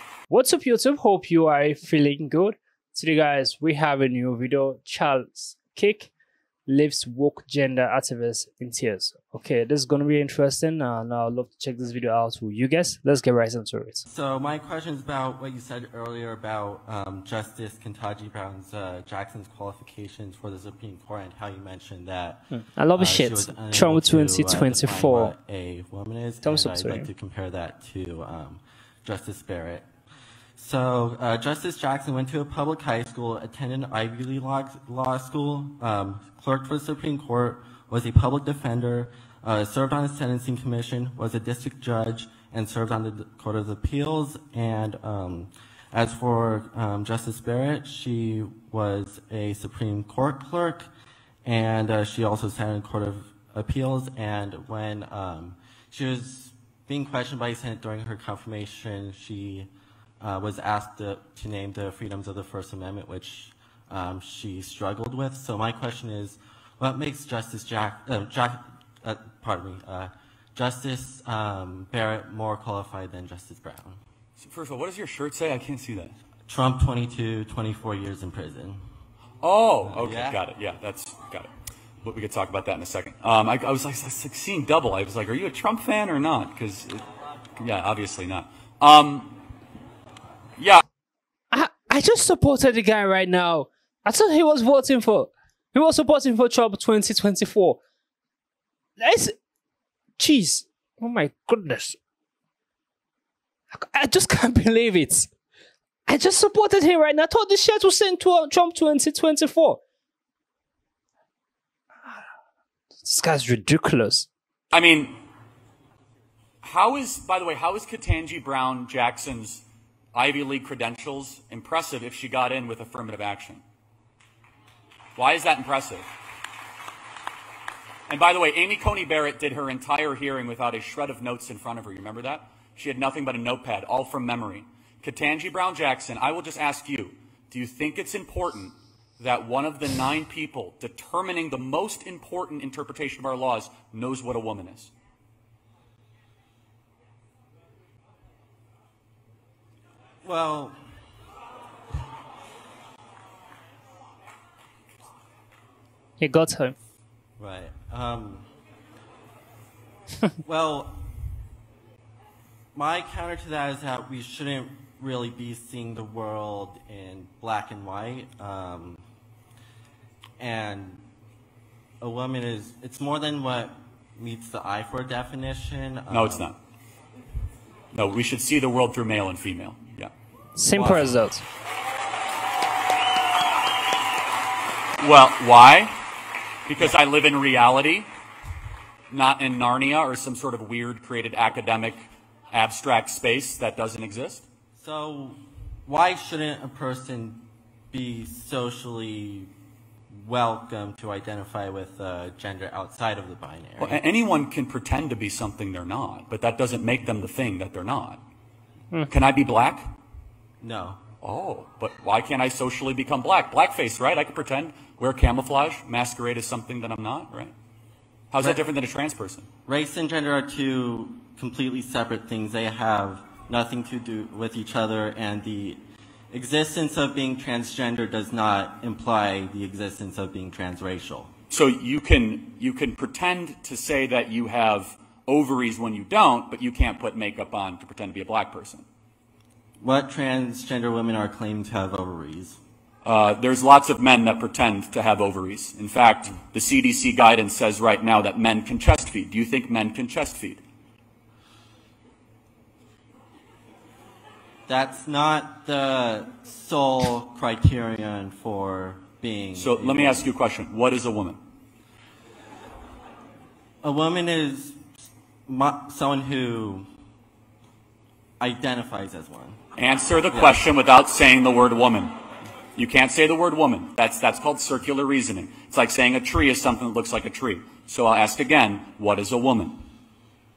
What's up YouTube? Hope you are feeling good. Today guys, we have a new video. Charles Kirk leaves woke gender activists in tears. Okay, this is gonna be interesting and I'd love to check this video out with you guys. Let's get right into it. So my question is about what you said earlier about um, Justice Ketanji Brown's uh, Jackson's qualifications for the Supreme Court and how you mentioned that Hmm. I love uh, shit. she was unable Trump to, uh, 2024. define what a woman is. Thumbs and up, I'd sorry. like to compare that to um, Justice Barrett. So uh, Justice Jackson went to a public high school, attended Ivy League law, law school, um, clerked for the Supreme Court, was a public defender, uh, served on the Sentencing Commission, was a district judge, and served on the Court of Appeals. And um, as for um, Justice Barrett, she was a Supreme Court clerk, and uh, she also sat in the Court of Appeals. And when um, she was being questioned by the Senate during her confirmation, she uh, was asked to, to name the freedoms of the First Amendment, which um, she struggled with. So my question is, what makes Justice Jack, uh, Jack uh, pardon me, uh, Justice um, Barrett more qualified than Justice Brown? First of all, what does your shirt say? I can't see that. Trump 22, 24 years in prison. Oh, okay, Yeah. got it. Yeah, that's got it. But we could talk about that in a second. Um, I, I was like, I was like seeing double. I was like, are you a Trump fan or not? Because, yeah, obviously not. Um, yeah, I, I just supported the guy right now. I thought he was voting for he was supporting for Trump 2024. That's jeez. Oh my goodness. I- I just can't believe it. I just supported him right now. I thought this shit was sent to Trump 2024. This guy's ridiculous. I mean, how is, by the way, how is Ketanji Brown Jackson's Ivy League credentials impressive if she got in with affirmative action? Why is that impressive? And by the way, Amy Coney Barrett did her entire hearing without a shred of notes in front of her. You remember that? She had nothing but a notepad, all from memory. Ketanji Brown Jackson, I will just ask you, do you think it's important that one of the nine people determining the most important interpretation of our laws knows what a woman is? Well, He got her. right. Um, well, my counter to that is that we shouldn't really be seeing the world in black and white. Um, and a woman is, it's more than what meets the eye for a definition. No, it's Um, not. No, we should see the world through male and female. Yeah. Simple Why? as that. Well, why? Because I live in reality, not in Narnia or some sort of weird created academic abstract space that doesn't exist. So, why shouldn't a person be socially welcome to identify with uh, gender outside of the binary? Well, anyone can pretend to be something they're not, but that doesn't make them the thing that they're not. Can I be black? No. Oh, but why can't I socially become black? Blackface, right? I could pretend, wear camouflage, masquerade as something that I'm not, right? How's that different than a trans person? Race and gender are two completely separate things. They have nothing to do with each other, and the existence of being transgender does not imply the existence of being transracial. So you can you can pretend to say that you have ovaries when you don't, but you can't put makeup on to pretend to be a black person. What transgender women are claimed to have ovaries? Uh, there's lots of men that pretend to have ovaries. In fact, the CDC guidance says right now that men can chest feed. Do you think men can chest feed? That's not the sole criterion for being. So let me ask you a question. What is a woman? A woman is someone who identifies as one. Answer the question without saying the word woman. You can't say the word woman. That's, that's called circular reasoning. It's like saying a tree is something that looks like a tree. So I'll ask again, what is a woman?